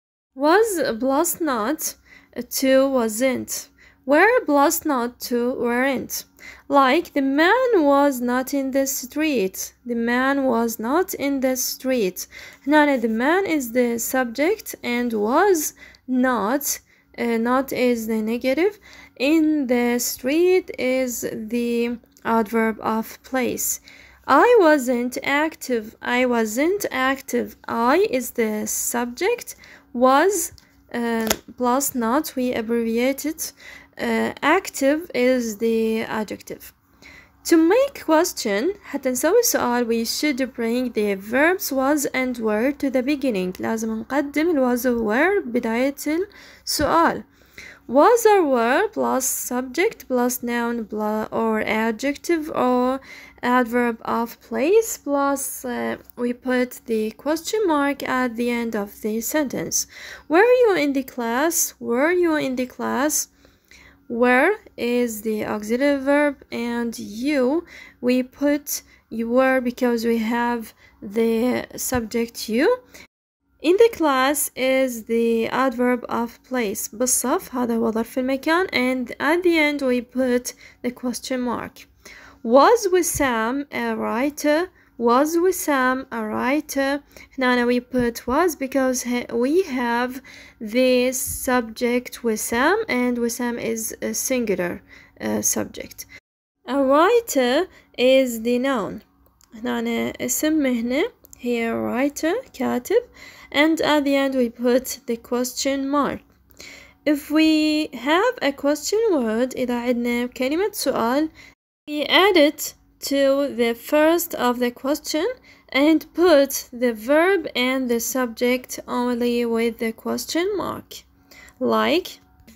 was plus not to wasn't were blast not to weren't. Like the man was not in the street. The man was not in the street. Now the man is the subject and was not. Uh, not is the negative. In the street is the adverb of place. I wasn't active. I wasn't active. I is the subject. Was uh, plus not we abbreviate it uh, active is the adjective. To make question حتنسوي السؤال we should bring the verbs was and were to the beginning. لازم نقدم ال was were بداية السؤال. Was or were plus subject plus noun or adjective or adverb of place plus uh, we put the question mark at the end of the sentence. Were you in the class? Were you in the class? where is the auxiliary verb and you? We put you were because we have the subject you. In the class is the adverb of place. بالصف هذا هو المكان and at the end we put the question mark. Was Wissam a writer? was Wissam a writer? Uh, Nana, we put was because we have this subject Wissam and Wissam is a singular uh, subject. A writer uh, is the noun. هنا اسم here writer كاتب uh, and at the end we put the question mark. If we have a question word إذا عندنا كلمة سؤال we add it to the first of the question and put the verb and the subject only with the question mark. Like,